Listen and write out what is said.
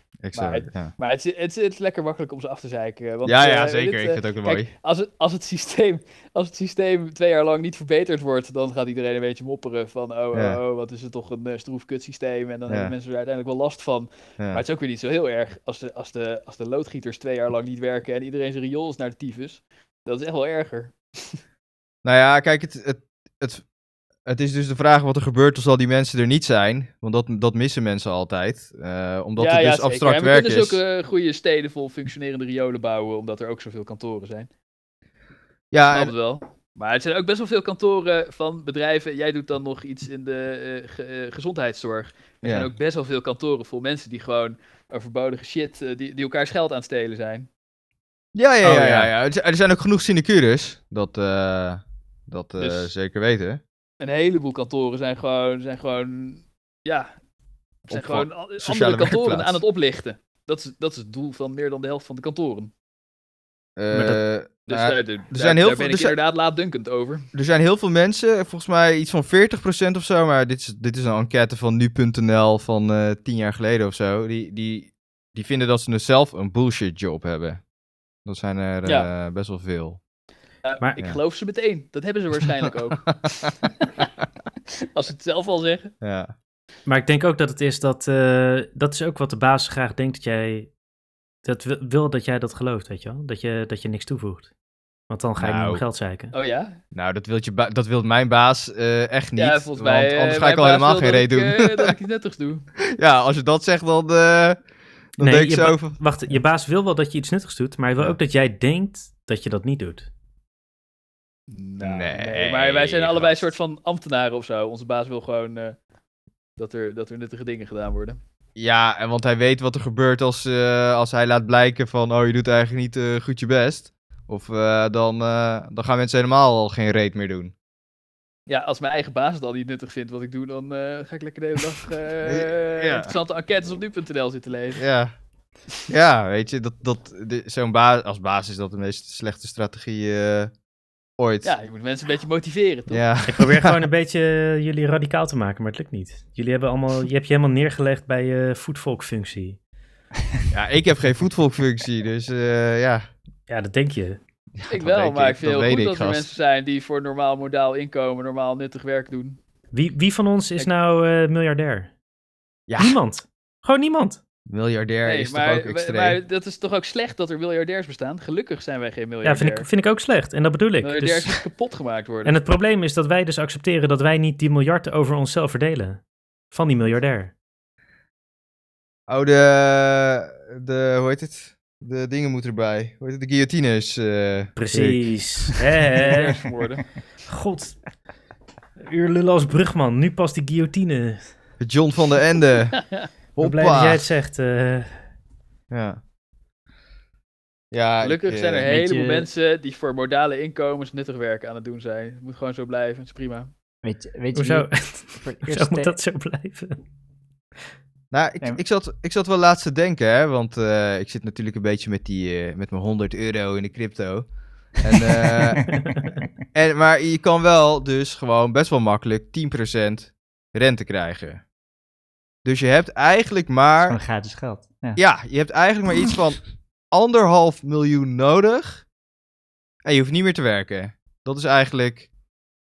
Exact, ja. Maar het, is- het, is- het is lekker makkelijk om ze af te zeiken. Want, Ja, ja, eh, zeker. dit, Ik eh, vind het ook kijk, mooi. Als het, als, het systeem, als het systeem twee jaar lang niet verbeterd wordt, dan gaat iedereen een beetje mopperen van oh, oh, Ja. oh, wat is het toch een eh, stroef kutsysteem. En dan Ja. hebben mensen er uiteindelijk wel last van. Maar Ja. het is ook weer niet zo heel erg als de, als, de, als de loodgieters twee jaar lang niet werken en iedereen zijn riool is naar de tyfus. Dat is echt wel erger. Nou ja, kijk, het, het, het, het is dus de vraag wat er gebeurt als al die mensen er niet zijn. Want dat, dat missen mensen altijd. eh, omdat het dus zeker. abstract en we werk kunnen dus is. ook eh, goede steden vol functionerende riolen bouwen, omdat er ook zoveel kantoren zijn. ja, Snap en- het wel. Maar het zijn ook best wel veel kantoren van bedrijven. Jij doet dan nog iets in de eh, ge- eh, gezondheidszorg. Er ja. zijn ook best wel veel kantoren vol mensen die gewoon overbodige shit, eh, die, die elkaars geld aan het stelen zijn. Ja, ja, Oh, ja, ja. ja. ja. Er zi- Er zijn ook genoeg sinecures. Dat, eh, dat eh, Dus- zeker weten. Een heleboel kantoren zijn gewoon, zijn gewoon ja, zijn Opva- gewoon al- andere sociale kantoren werkplaats. aan het oplichten. Dat is, dat is het doel van meer dan de helft van de kantoren. Maar dat- Eh, Dus nou, daar, daar- zijn heel veel- daar ben er ik zijn- inderdaad laatdunkend over. er zijn heel veel mensen, volgens mij iets van 40% of zo, maar dit is, dit is een enquête van nu.nl van eh tien jaar geleden of zo. Die, die, die vinden dat ze dus zelf een bullshit job hebben. Dat zijn er eh, Ja. best wel veel. Eh, Maar- ik Ja. geloof ze meteen. Dat hebben ze waarschijnlijk ook. Als ze het zelf al zeggen. Ja, Maar ik denk ook dat het is dat, eh, dat is ook wat de baas graag denkt dat jij, dat wil, wil dat jij dat gelooft, weet je wel? Dat je, dat je niks toevoegt. Want dan ga je niet Nou. om geld zeiken. Oh ja? nou, dat, wilt je ba- dat wil mijn baas eh, echt niet. ja, volgens mij. want eh, anders ga mijn ik al baas helemaal wil geen dat reet ik, doen. eh, dat ik iets nuttigs doe. ja, als je dat zegt, dan, eh, dan Nee, denk ik je zo ba- van... Wacht, je baas wil wel dat je iets nuttigs doet, maar hij wil Ja. ook dat jij denkt dat je dat niet doet. nee, Nou, maar wij zijn allebei gast. soort van ambtenaren of zo. Onze baas wil gewoon eh, dat, er, dat er nuttige dingen gedaan worden. Ja, en want hij weet wat er gebeurt als, eh, als hij laat blijken van... oh, je doet eigenlijk niet eh, goed je best. Of eh, dan, eh, dan gaan mensen helemaal al geen reet meer doen. Ja, als mijn eigen baas het al niet nuttig vindt wat ik doe, dan eh, ga ik lekker de hele dag eh, Ja. interessante enquêtes op nu.nl zitten lezen. Ja, ja weet je, dat, dat, de- zo'n baas als baas is dat de meest slechte strategie eh, ooit. Ja, je moet mensen een beetje motiveren, toch? ja. Ik probeer gewoon een beetje eh, jullie radicaal te maken, maar het lukt niet. Jullie hebben allemaal, je hebt je helemaal neergelegd bij je voetvolkfunctie. Ja, ik heb geen voetvolkfunctie, dus eh, ja. Ja, dat denk je. ik dat wel, weet maar ik, ik vind dat weet heel goed ik, dat er gast. mensen zijn die voor normaal modaal inkomen, normaal nuttig werk doen. Wie, wie van ons is Ik- nou eh, miljardair? Ja. Niemand. Gewoon niemand. Miljardair Nee, is maar, toch ook extreem. maar dat is toch ook slecht dat er miljardairs bestaan? Gelukkig zijn wij geen Ja, miljardairs. vind ik, vind ik ook slecht. En dat bedoel ik. Miljardairs Dus, moeten kapot gemaakt worden. en het probleem is dat wij dus accepteren dat wij niet die miljarden over onszelf verdelen. Van die miljardair. Oh, de, de, hoe heet het? De dingen moeten erbij. Hoe heet het? De guillotine is... eh, Precies. Hè? Miljardairs vermoorden. God. Uur lullen als brugman. Nu pas die guillotine. John van der Ende. Ik ben blij dat jij het zegt. eh. Ja. Ja, Gelukkig ik, zijn er eh, een heleboel beetje- mensen die voor modale inkomens nuttig werk aan het doen zijn. Het moet gewoon zo blijven, het is prima. Weet, je- weet je hoezo wie voor het eerst hoezo moet te- dat zo blijven? Nou, ik, Nee, maar- ik, zat, ik zat wel laatst te denken, hè. Want eh, ik zit natuurlijk een beetje met, die, eh, met mijn 100 euro in de crypto. En, eh, en, maar je kan wel dus gewoon best wel makkelijk 10% rente krijgen. Dus je hebt eigenlijk maar... Gewoon gratis geld. Ja. Ja, je hebt eigenlijk maar iets van anderhalf miljoen nodig. En je hoeft niet meer te werken. Dat is eigenlijk